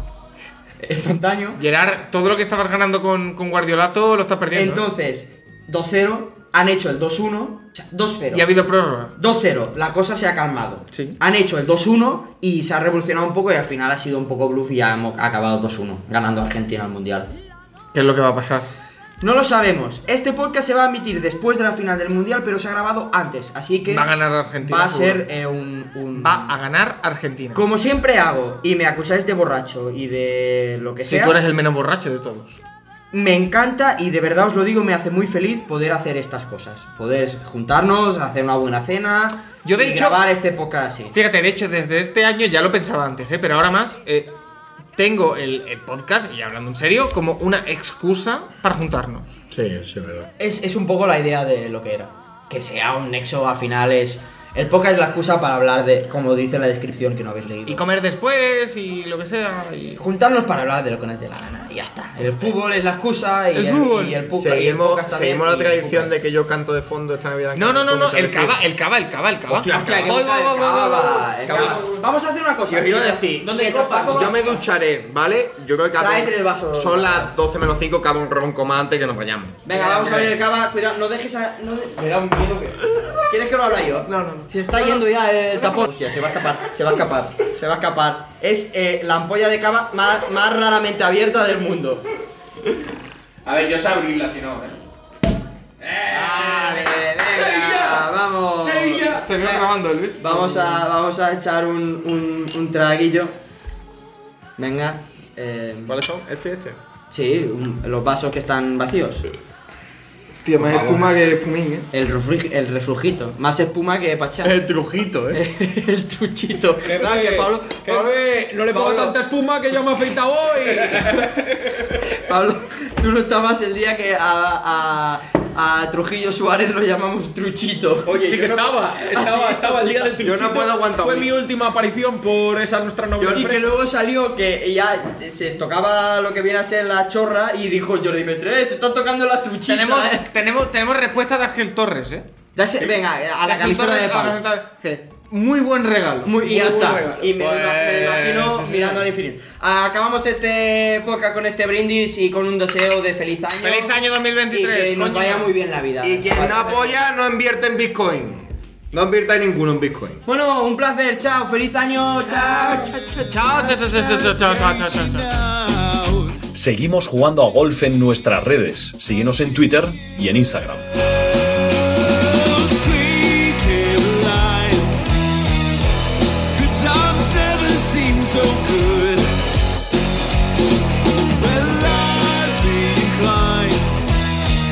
espontáneo. Gerard, todo lo que estabas ganando con, con Guardiolato lo estás perdiendo. ¿eh? Entonces, 2-0, han hecho el 2-1, o sea, 2-0. Y ha habido prórroga. 2-0, la cosa se ha calmado. Sí. Han hecho el 2-1 y se ha revolucionado un poco y al final ha sido un poco bluff y ya hemos acabado 2-1, ganando a Argentina al Mundial. ¿Qué es lo que va a pasar? No lo sabemos. Este podcast se va a emitir después de la final del Mundial, pero se ha grabado antes, así que Va a ganar Argentina, Va a seguro. ser eh, un, un- Va a ganar Argentina. Como siempre hago y me acusáis de borracho y de lo que Si sea, tú eres el menos borracho de todos. me encanta y de verdad os lo digo, me hace muy feliz poder hacer estas cosas. Poder juntarnos, hacer una buena cena Yo, de y hecho- grabar este podcast así. Fíjate, de hecho, desde este año ya lo pensaba antes, ¿eh? pero ahora más eh, tengo el, el podcast, y hablando en serio, como una excusa para juntarnos. Sí, sí, verdad. Es, es un poco la idea de lo que era. Que sea un nexo al final es El podcast es la excusa para hablar de, como dice en la descripción que no habéis leído. Y comer después y lo que sea. y- juntarnos para hablar de lo que nos dé la gana. Y ya está. El fútbol es la excusa y El el, fútbol. y el pu- y el Seguimos, podcast también, seguimos la y el tradición fútbol. de que yo canto de fondo esta Navidad. No, no, no, no, el cava, cabal el cava, el cava, el cava. Hostia, el Voy, cava. voy, voy, voy, voy, voy. El cava. Vamos a hacer una cosa. Yo iba a mira. decir, ¿Dónde Que hay copa? tampoco- Yo me ducharé, ¿vale? Yo creo que cabe- Trae tres vasos. son las 12 menos 5, cabe un ronco más antes que nos vayamos. Venga, vamos a abrir el cava. Cuidado, no dejes a. no de- Me da un miedo que. ¿Quieres que lo abra yo? No, no, no. Se está yendo ya el tapón. Hostia, se va a escapar, se va a escapar, se va a escapar. Es eh, la ampolla de cava más, más raramente abierta del mundo. A ver, yo sé abrirla si no, ¿eh? Vale, venga, Sevilla, vamos. Sevilla. Se vio Venga, grabando, Luis. Vamos a, vamos a echar un, un, un traguillo. Venga. Eh, ¿Cuáles son? Este y este. sí, un- los vasos que están vacíos. Hostia, más espuma que espumín, eh. El, refri- el reflujito. Más espuma que pachá. trujito, ¿eh? el truchito. Nada, que Pablo, Pablo- jefe, Eh, no le pongo Pablo- tanta espuma que yo me he afeitado hoy. Pablo, tú no estabas el día que a, a, a Trujillo Suárez lo llamamos truchito. Oye, Sí que yo no- estaba, estaba, estaba el día de Yo Truchito. no puedo aguantar Fue hoy. mi última aparición por esa nuestra novela. Y que luego salió que ya se tocaba lo que viene a ser la chorra y dijo Jordi Metre, "Eh, se está tocando la truchita. Tenemos, eh". tenemos, tenemos respuesta de Ángel Torres, eh. Ya se- venga, a la Ángel camiseta Torres, de a la Pablo. camiseta de- Muy buen regalo. Muy- y ya Muy buen está. regalo. Y me, lo ima- me lo Pues, imagino sí, sí. mirando al infinito. Acabamos este podcast con este brindis y con un deseo de feliz año. Feliz año 2023, Y que nos coño. vaya muy bien la vida. Y quien no chavales. apoya no invierte en Bitcoin. No invierta en ninguno en Bitcoin. Bueno, un placer. Chao. Feliz año. Chao. Chao. chao, Chao, chao. chao, chao, chao, chao, chao, chao, chao, chao. Seguimos jugando a golf en nuestras redes. Síguenos en Twitter y en Instagram. Sweet Caroline, good times never seem so